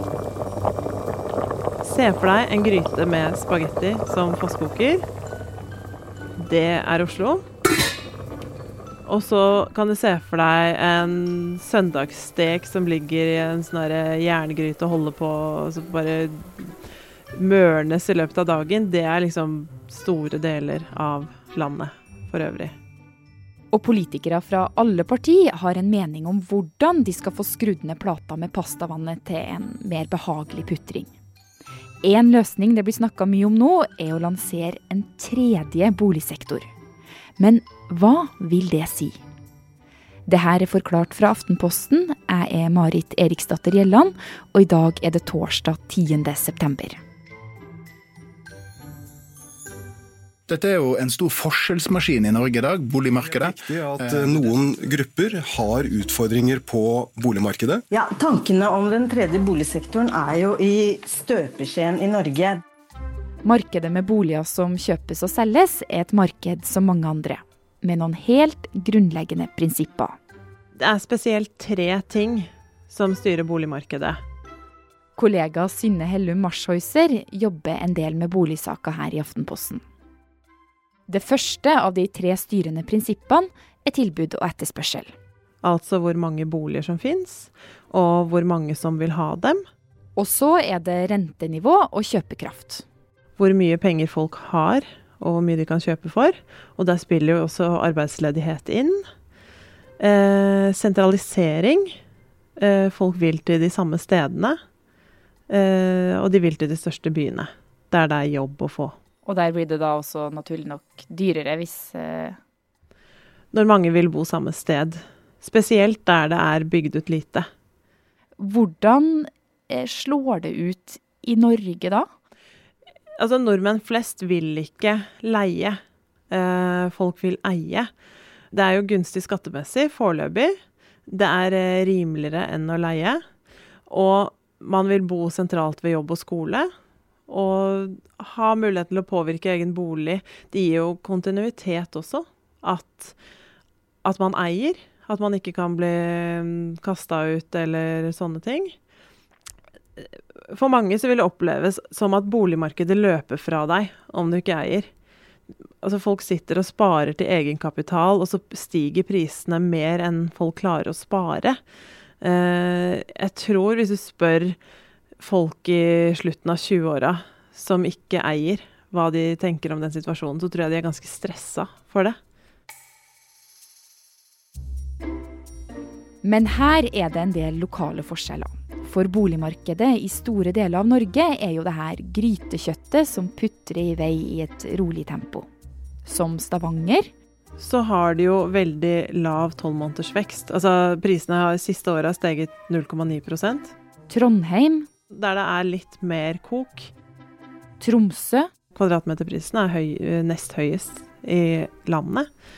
Se for deg en gryte med spagetti som fosskoker. Det er Oslo. Og så kan du se for deg en søndagsstek som ligger i en sånn jerngryte og holder på og bare mørnes i løpet av dagen. Det er liksom store deler av landet for øvrig. Og politikere fra alle parti har en mening om hvordan de skal få skrudd ned plata med pastavannet til en mer behagelig putring. En løsning det blir snakka mye om nå, er å lansere en tredje boligsektor. Men hva vil det si? Det her er forklart fra Aftenposten. Jeg er Marit Eriksdatter Gjelland, og i dag er det torsdag 10. Dette er jo en stor forskjellsmaskin i Norge i dag, boligmarkedet. Det er viktig at eh, noen grupper har utfordringer på boligmarkedet. Ja, Tankene om den tredje boligsektoren er jo i støpeskjeen i Norge. Markedet med boliger som kjøpes og selges, er et marked som mange andre. Med noen helt grunnleggende prinsipper. Det er spesielt tre ting som styrer boligmarkedet. Kollega Synne Hellum Marshøyser jobber en del med boligsaker her i Aftenposten. Det første av de tre styrende prinsippene er tilbud og etterspørsel. Altså hvor mange boliger som fins, og hvor mange som vil ha dem. Og så er det rentenivå og kjøpekraft. Hvor mye penger folk har, og hvor mye de kan kjøpe for. Og der spiller jo også arbeidsledighet inn. Eh, sentralisering. Eh, folk vil til de samme stedene. Eh, og de vil til de største byene. Der det er jobb å få. Og der blir det da også naturlig nok dyrere hvis eh... Når mange vil bo samme sted. Spesielt der det er bygd ut lite. Hvordan eh, slår det ut i Norge da? Altså, nordmenn flest vil ikke leie. Eh, folk vil eie. Det er jo gunstig skattemessig foreløpig. Det er eh, rimeligere enn å leie. Og man vil bo sentralt ved jobb og skole og ha mulighet til å påvirke egen bolig. Det gir jo kontinuitet også. At, at man eier. At man ikke kan bli mm, kasta ut eller sånne ting. For mange så vil det oppleves som at boligmarkedet løper fra deg om du ikke eier. Altså Folk sitter og sparer til egenkapital, og så stiger prisene mer enn folk klarer å spare. Eh, jeg tror, hvis du spør folk i slutten av 20-åra som ikke eier, hva de tenker om den situasjonen, så tror jeg de er ganske stressa for det. Men her er det en del lokale forskjeller. For boligmarkedet i store deler av Norge er jo det her grytekjøttet som putrer i vei i et rolig tempo. Som Stavanger. Så har de jo veldig lav tolvmånedersvekst. Altså prisene har siste året steget 0,9% Trondheim der det er litt mer kok. Tromsø. Kvadratmeterprisen er høy, nest høyest i landet.